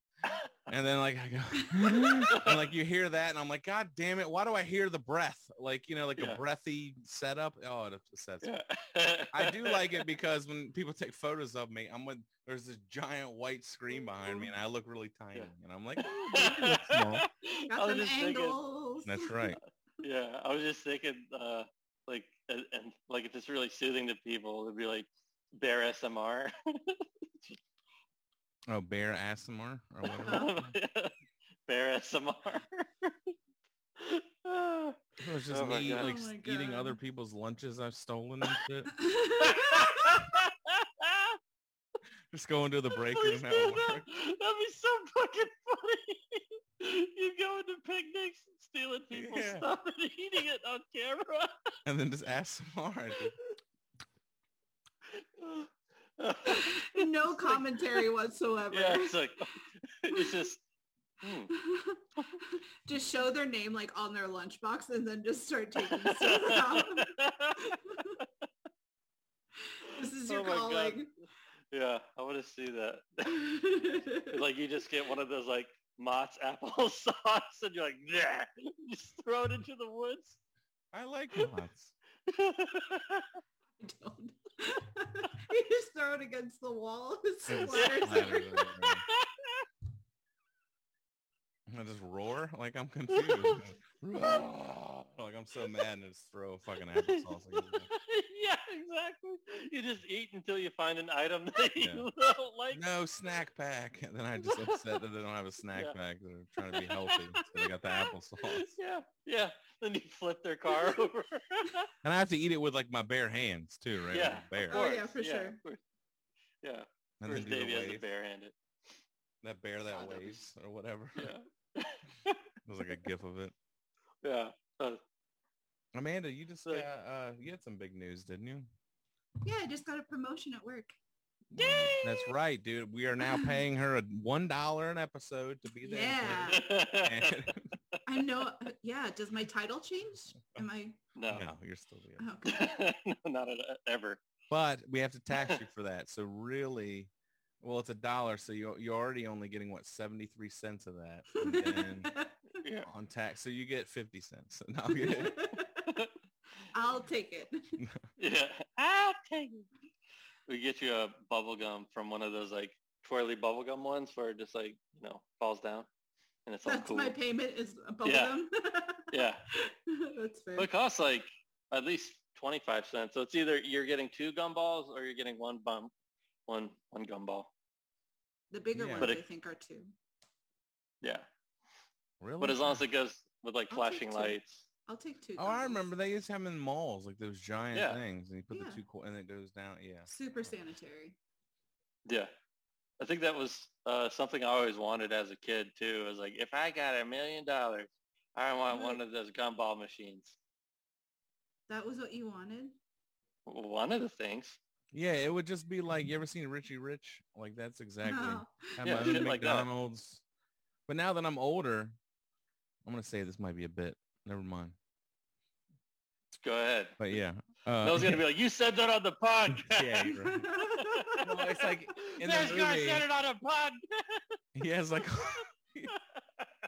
and then like I go. and like you hear that and I'm like, God damn it, why do I hear the breath? Like, you know, like Yeah. a breathy setup. Oh, it upsets me. Yeah. I do like it because when people take photos of me, I'm with there's this giant white screen behind me and I look really tiny. Yeah. And I'm like, "Oh, David looks small." I Got was some just thinking- angles. that's right. Yeah, I was just thinking, uh, like, and, and like if it's really soothing to people, it'd be like bare SMR. Oh, Bear Asimar or whatever. bare SMR. Uh, It was just Oh my me God. like Oh my eating God. other people's lunches I've stolen and shit. just going to the break Please room do at work. that. That'd be so fucking funny. you go into picnics and stealing people's Yeah. stuff and eating it on camera. and then just Asimar. and just- no It's like- commentary whatsoever. Yeah, it's like it's just hmm. just show their name like on their lunchbox and then just start taking stuff out. This is your Oh my God. calling. Yeah, I want to see that. like you just get one of those like Mott's apple sauce and you're like, yeah, just throw it into the woods. I like lots. I don't. you just throw it against the wall. It It's splatters splatters everywhere. everywhere. I just roar like I'm confused. Roar. like I'm so mad and just throw a fucking applesauce. against it. yeah, exactly. You just eat until you find an item that Yeah. you don't like. No snack pack. And then I just upset that they don't have a snack Yeah. pack. They're trying to be healthy. So they got the applesauce. Yeah, yeah. Then you flip their car over. And I have to eat it with like my bare hands too, right? Yeah, Like, bare. Oh, yeah, course, for sure. of course. Yeah, And then first do the Davey has to wave. barehand it. That bear Oh, that that'd be- waves or whatever. Yeah, it was like a gif of it. yeah. Amanda, you just got, Like- uh, you had some big news, didn't you? Yeah, I just got a promotion at work. That's right, dude. We are now paying her a one dollar an episode to be there. Yeah. And- I know. Yeah, does my title change? Am I? no, no, you're still the. Oh, God. not at, ever. But we have to tax you for that. So really, Well, it's a dollar, so you you're already only getting what seventy three cents of that and then Yeah. on tax, so you get fifty cents. No, I'm kidding. I'll take it. Yeah. I'll take it. Ah, We get you a bubble gum from one of those like twirly bubble gum ones where it just like, you know, falls down and it's all That's cool. my payment is a bubble Yeah. gum. yeah. That's fair. But it costs like at least 25 cents. So it's either you're getting two gumballs or you're getting one bum, one, one gumball. the bigger Yeah. ones, But I it- think, are two. Yeah. Really? But as long as it goes with like Oh, I'll flashing take two. lights. I'll take two. Oh, I gumballs. remember they used to have them in malls, like those giant Yeah. things, and you put the Yeah. two co- and it goes down. Yeah. Super sanitary. Yeah. I think that was uh, something I always wanted as a kid too. It was like, if I got a million dollars, I want one of those gumball machines. That was what you wanted? One of the things. Yeah, it would just be like you ever seen Richie Rich? Like that's exactly. No. Have Yeah, my shit own like that. McDonald's. but now that I'm older, I'm gonna say this might be a bit. Never mind. Go ahead. But yeah. Uh, I was gonna be like, you said that on the podcast. Yeah, you're right. Well, it's like in the This guy movie- said it on a pod. he has like the